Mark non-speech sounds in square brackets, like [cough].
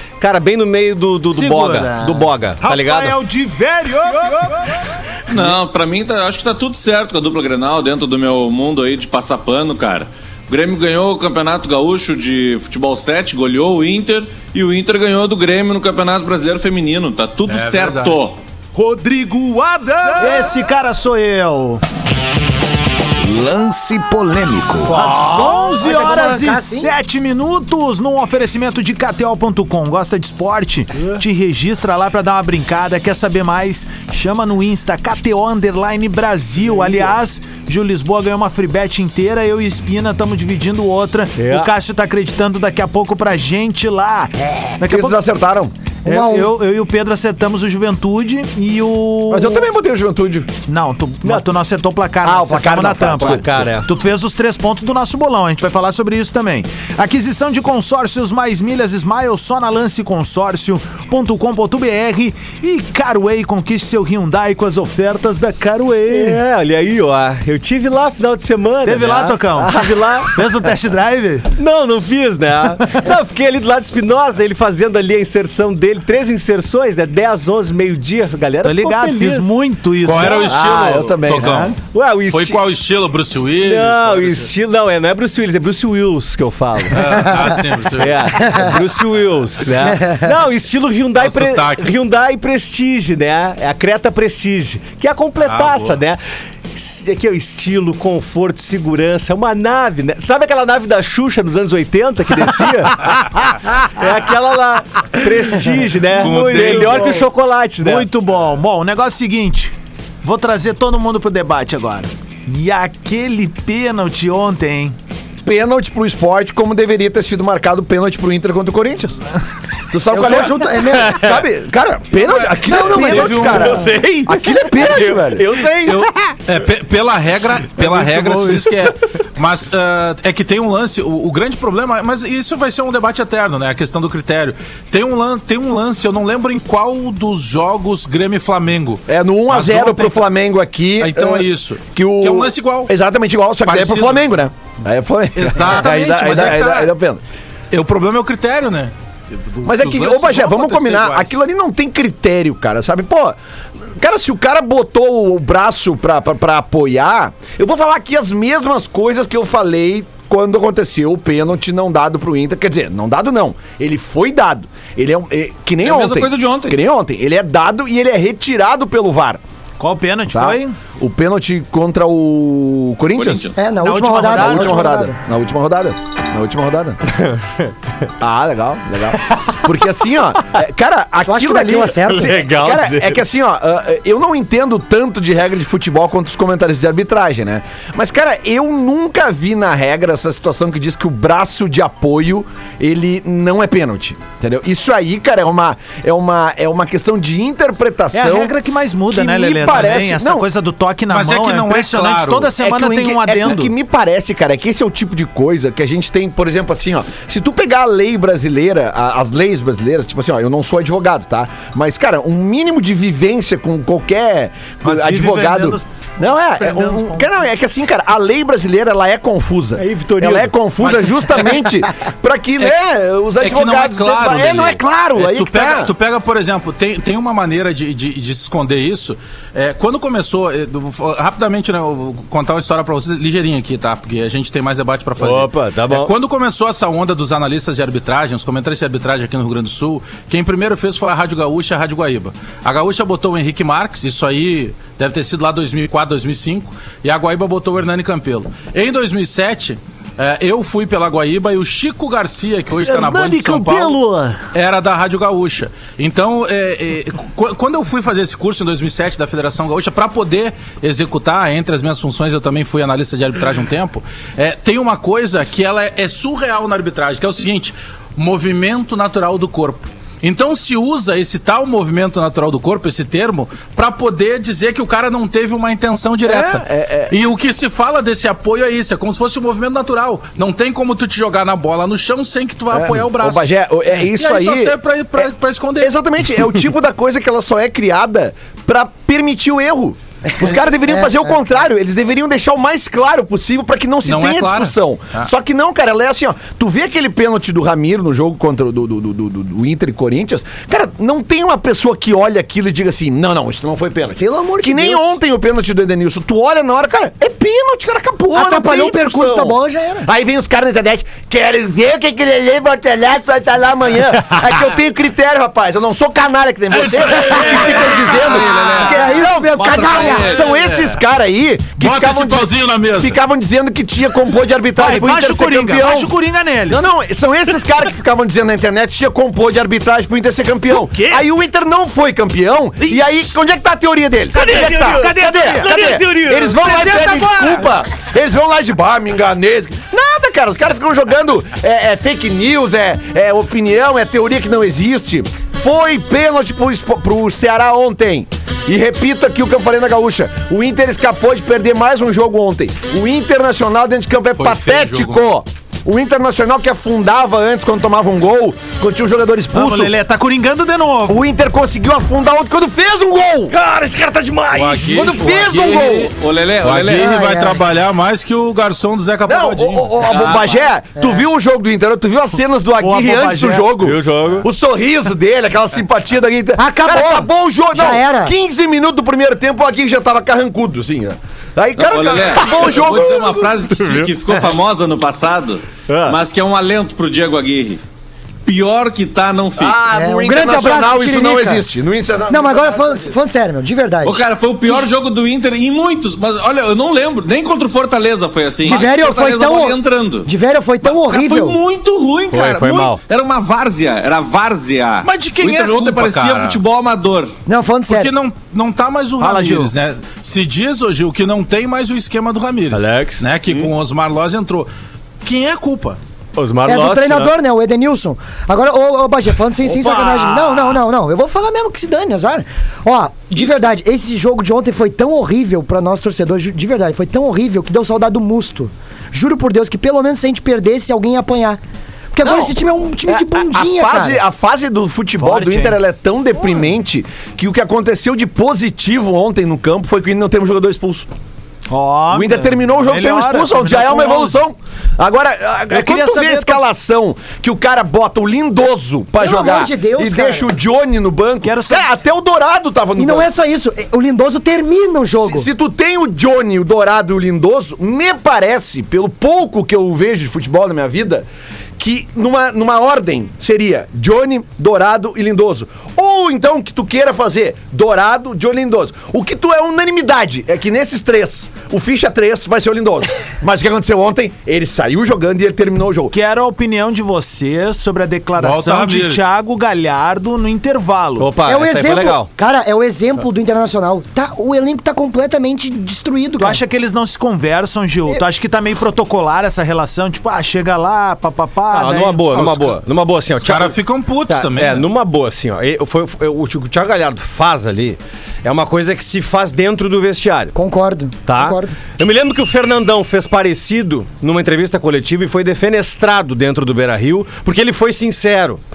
Cara, bem no meio do, do, do Segura. boga. Do boga, tá ligado? de velho! Não, pra mim tá- acho que tá tudo certo com a dupla Grenal dentro do meu mundo aí de passar pano, cara. O Grêmio ganhou o Campeonato Gaúcho de Futebol 7, goleou o Inter e o Inter ganhou do Grêmio no Campeonato Brasileiro Feminino. Tá tudo É certo. verdade. Rodrigo Adam! Esse cara sou eu. Lance polêmico. Às 11 é Olha, vamos horas e arrancar assim? 7 minutos num oferecimento de KTO.com. Gosta de esporte? É. Te registra lá pra dar uma brincada. Quer saber mais? Chama no Insta KTO Underline Brasil. Aliás, Gil Lisboa ganhou uma free bet inteira. Eu e Espina estamos dividindo outra. É. O Cássio tá acreditando daqui a pouco pra gente lá. Daqui a Eles pouco. acertaram. É, Um a um. eu, eu e o Pedro acertamos o Juventude e o. Mas eu também botei o Juventude. Não, tu não, tu não acertou o placar. Ah, nós o placar acertamos não, tá, na tampa. placar, é. Tu fez os três pontos do nosso bolão, a gente vai falar sobre isso também. Aquisição de consórcios mais milhas Smile só na lanceconsórcio.com.br e Carway conquiste seu Hyundai com as ofertas da Carway. É, olha aí, ó. Eu tive lá final de semana. Teve né? lá, Tocão? [laughs] Tive lá. Fez o test drive? Não, não fiz, [laughs] né? Não, fiquei ali do lado de Espinosa, ele fazendo ali a inserção dele, três inserções, né? 10, 11, meio-dia, a galera. Tô ficou ligado, feliz. fiz muito isso. Qual era o estilo? Ah, eu também, Tocão? né? Ué, o Foi esti- qual estilo? Bruce Willis? Não, Qual- o estilo. Não, é, não é Bruce Willis, é Bruce Wills que eu falo. Ah, sim, [laughs] Bruce Willis. É, é Bruce Wills, né? Não, estilo Hyundai, Nossa, Pre- sotaque. Hyundai Prestige, né? É a Creta Prestige, que é a completaça, Ah, boa. né? S- Aqui é o estilo, conforto, segurança, é uma nave, né? Sabe aquela nave da Xuxa dos anos 80 que descia? é aquela lá, Prestige, né? Com o dedo. Melhor que o chocolate, né? Muito bom. Bom, o negócio é o seguinte: vou trazer todo mundo pro debate agora. E aquele pênalti ontem, hein? pênalti pro esporte, como deveria ter sido marcado pênalti pro Inter contra o Corinthians. Tu sabe Eu qual tô é? junto, é mesmo. [laughs] Sabe? Cara, pênalti. Aquilo Não, não, é mas pênalti, teve um- cara. Eu sei. Aquilo é pênalti, velho. Eu sei. Eu- é, pe- pela É regra, pela regra se diz que é. Mas ah, é que tem um lance, o, o grande problema, mas isso vai ser um debate eterno, né? A questão do critério. Tem um, lan, tem um lance, eu não lembro em qual dos jogos Grêmio e Flamengo. É no Mas 1x0 ontem- pro Flamengo aqui. Ah, então eh, é isso. Que, o... Que é um lance igual. Exatamente igual, só que daí é pro Parecido. Flamengo, né? Aí é pro Flamengo. Exatamente, Aí dá, aí mas dá, é que aí dá, tá. aí dá pênalti. É, o problema é o critério, né? Do- Mas é dos que, ô lances Bagé, vão vamos acontecer combinar. iguais. Aquilo ali não tem critério, cara, sabe? Pô, cara, se o cara botou o braço pra, pra, pra apoiar, eu vou falar aqui as mesmas coisas que eu falei quando aconteceu o pênalti não dado pro Inter. Quer dizer, não dado não. Ele foi dado. Ele é, um- é- que nem É a ontem. mesma coisa de ontem. Que nem ontem. Ele é dado e ele é retirado pelo VAR. Qual pênalti Tá? foi? O pênalti contra o Corinthians. Corinthians. É, na, última, última rodada. Na rodada, na última rodada. Na última rodada. Na última rodada. [laughs] ah, legal, legal. Porque assim, ó, é, cara, Tu acha aquilo que ali. daqui [laughs] eu acerto? Legal Cara, dizer. é que assim, ó, ah, eu não entendo tanto de regra de futebol quanto os comentários de arbitragem, né? Mas, cara, eu nunca vi na regra essa situação que diz que o braço de apoio, ele não é pênalti. Entendeu? Isso aí, cara, é uma, é uma, é uma questão de É interpretação. a regra que mais muda, que né, me Lelê? parece- também, Essa não. é coisa do toque na Mas é mão que é, não é impressionante. claro. Toda semana É que o tem Inter- um adendo. É que o que me parece, cara, é que esse é o tipo de coisa que a gente tem, por exemplo, assim, ó. Se tu pegar a lei brasileira, a- as leis brasileiras, tipo assim, ó, eu não sou advogado, tá? Mas, cara, um mínimo de vivência com qualquer Mas vive advogado. vendendo os- Não, é. é vendendo os um- um- pontos. cara, não, é que assim, cara, a lei brasileira, ela é confusa. Aí, Vitorino. ela é confusa justamente pra que, né, os É que não é advogados. claro. é, não é Lelê. claro. É, aí tu, que pega, tá. tu pega, por exemplo, tem, tem uma maneira de, de, de se esconder isso. É, quando começou, eh, eu vou fa- rapidamente, né, eu vou contar uma história pra vocês, ligeirinha aqui, tá? Porque a gente tem mais debate pra fazer. Opa, tá bom. É, quando começou essa onda dos analistas de arbitragem, os comentaristas de arbitragem aqui no Rio Grande do Sul, quem primeiro fez foi a Rádio Gaúcha e a Rádio Guaíba. A Gaúcha botou o Henrique Marques, isso aí deve ter sido lá 2004, 2005, e a Guaíba botou o Hernani Campelo. Em 2007... eh, eu fui pela Guaíba e o Chico Garcia, que hoje está tá na Band Hernani de São Campelo. Paulo, era da Rádio Gaúcha. Então, é, é, qu- quando eu fui fazer esse curso em 2007 da Federação Gaúcha, para poder executar, entre as minhas funções, eu também fui analista de arbitragem um tempo, é, tem uma coisa que ela é, é surreal na arbitragem, que é o seguinte, movimento natural do corpo. Então se usa esse tal movimento natural do corpo, esse termo, para poder dizer que o cara não teve uma intenção direta. E o que se fala desse apoio é isso, é como se fosse um movimento natural. Não tem como tu te jogar na bola no chão sem que tu É. vá apoiar o braço. Ô, Bagé, o- é E isso aí só serve pra- pra- é- pra esconder. Exatamente, é o tipo da coisa que ela só é criada pra permitir o erro. Os caras deveriam É, fazer o contrário, eles deveriam deixar o mais claro possível pra que não se Não é tenha clara. discussão. Ah. Só que não, cara, ela é assim, ó. Tu vê aquele pênalti do Ramiro no jogo contra o do, do, do- do- do- do Inter e Corinthians, cara, não tem uma pessoa que olha aquilo e diga assim, não, não, isso não foi pênalti. Pelo amor que de nem Deus. ontem o pênalti do Edenilson, tu olha na hora, cara, é pênalti, cara, acabou. não Atrapalhou tem o percurso discussão. da bola, já era. Aí vem os caras na internet, quero ver o que aquele Lelê Bortolassi vai falar [laughs] amanhã. É que eu tenho critério, rapaz. Eu não sou canalha que nem É você. [laughs] que ficam dizendo. que é isso, meu, Bota canalha. pra ele, São Lelê. esses caras aí que Bota ficavam, esse pauzinho na mesa. ficavam dizendo que tinha compô de Vai, arbitragem pro Inter baixa o ser Coringa, campeão. baixa o Coringa neles. Não, não, são esses caras que ficavam dizendo na internet tinha compô de arbitragem pro Inter ser campeão. quê? Aí o Inter não foi campeão. E aí, onde é que tá a teoria deles? Cadê Onde é a que tá? teoria? Cadê? Cadê a Cadê? teoria? Cadê a teoria? Eles vão lá e Apresenta pedem agora. desculpa. Eles vão lá de bar, me enganei. Nada, cara. Os caras ficam jogando é, é fake news, é, é opinião, é teoria que não existe. Foi pênalti pro, Espo- pro Ceará ontem. E repito aqui o que eu falei na Gaúcha. O Inter escapou de perder mais um jogo ontem. O Internacional dentro de campo é Foi patético. feio né? O Internacional que afundava antes quando tomava um gol, quando tinha um jogador expulso. Vamos, Lelê, tá coringando de novo. O Inter conseguiu afundar ontem quando fez um gol. Cara, esse cara tá demais. O Aguirre- Quando fez um Aguirre- Ô, Lelê, O ô, Lelê. Aguirre Ai, vai ai. trabalhar mais que o garçom do Zeca Não, Pagodinho. o, o, Ah, é. Bagé, tu viu o jogo do Inter, tu viu as cenas do Aguirre Abobagé. antes do jogo? Vi o jogo. O sorriso dele, aquela simpatia do Aguirre. Acabou. Cara, acabou o jogo. Já Não, era. 15 minutos do primeiro tempo, o Aguirre já tava carrancudo, assim, né? Aí, cara, Ô, Lelé, acabou o eu Vou dizer jogo. uma [laughs] frase que, se- que ficou famosa no passado, Ah. mas que é um alento pro Diego Aguirre. Pior que tá, não fica. Ah, É, no um grande abraço Internacional pro isso não Tiririca. existe. No Internacional. Não, mas agora falando, falando sério, meu, de verdade. Ô, cara, foi o pior jogo do Inter em muitos. Mas olha, eu não lembro. Nem contra o Fortaleza foi assim. de Mas velho o foi Fortaleza então, tão. bola entrando. De velho foi tão Cara, horrível. Foi muito ruim, Foi, cara. foi muito... mal. Era uma várzea. Era várzea. Mas de quem o Inter é a ontem culpa, parecia cara? futebol amador. Não, falando Porque sério. não, não tá mais o Fala, Ramires, Gil. né? Se diz, ô Gil, que não tem mais o esquema do Ramires. Alex. Né? Que com o Osmar Loz entrou. Que quem é a culpa? Osmar É do Lost, treinador, né? O Edenilson. Agora, ô, ô Bagé, falando sem, sem sacanagem. Não, não, não, não. Eu vou falar mesmo que se dane, azar. Ó, de verdade, esse jogo de ontem foi tão horrível pra nós torcedores, ju- de verdade, foi tão horrível que deu saudade do musto. Juro por Deus que pelo menos se a gente perdesse, alguém ia apanhar. Porque agora Não. esse time é um time de É, a- bundinha, a, fase, cara. a fase do futebol Forte, do Inter hein? ela é tão deprimente que o que aconteceu de positivo ontem no campo foi que o Inter não teve um jogador expulso. Ó, o Inter terminou o jogo sem um melhora, expulso, já é terminou uma com evolução. Agora, a- a- quando queria tu vê saber a do- escalação que o cara bota o lindoso pra Pelo jogar amor de Deus, e cara. deixa o Johnny no banco, Quero saber- Cara, até o Dourado tava no E banco. não é só isso. é- O Lindoso termina o jogo. Se, se tu tem o Johnny, o Dourado e o Lindoso, me parece, pelo pouco que eu vejo de futebol na minha vida, que numa, numa ordem seria Johnny, Dourado e Lindoso. Ou então que tu queira fazer Dourado, Johnny e Lindoso. O que tu é unanimidade é que nesses três, o ficha 3 vai ser o [laughs] Lindoso. Mas o que aconteceu ontem? Ele saiu jogando e ele terminou o jogo. Quero a opinião de você sobre a Volta, declaração de Ramires. Thiago Galhardo no intervalo. Opa, é essa o aí exemplo, foi legal. cara, é o exemplo do Internacional. Tá, o elenco tá completamente destruído, Tu cara. acha que eles não se conversam, Gil? Tu acha que tá meio protocolar essa relação? Tipo, ah, chega lá, papapá. Ah, né? numa boa, Ah, numa os boa. ca- Numa boa, assim, ó. Os caras ficam putos Tá, também. É, né? numa boa, assim, ó. E foi, foi- o que o Thiago Galhardo faz ali é uma coisa que se faz dentro do vestiário, Concordo. tá? Concordo. Eu me lembro que o Fernandão fez parecido numa entrevista coletiva e foi defenestrado dentro do Beira Rio, porque ele foi sincero.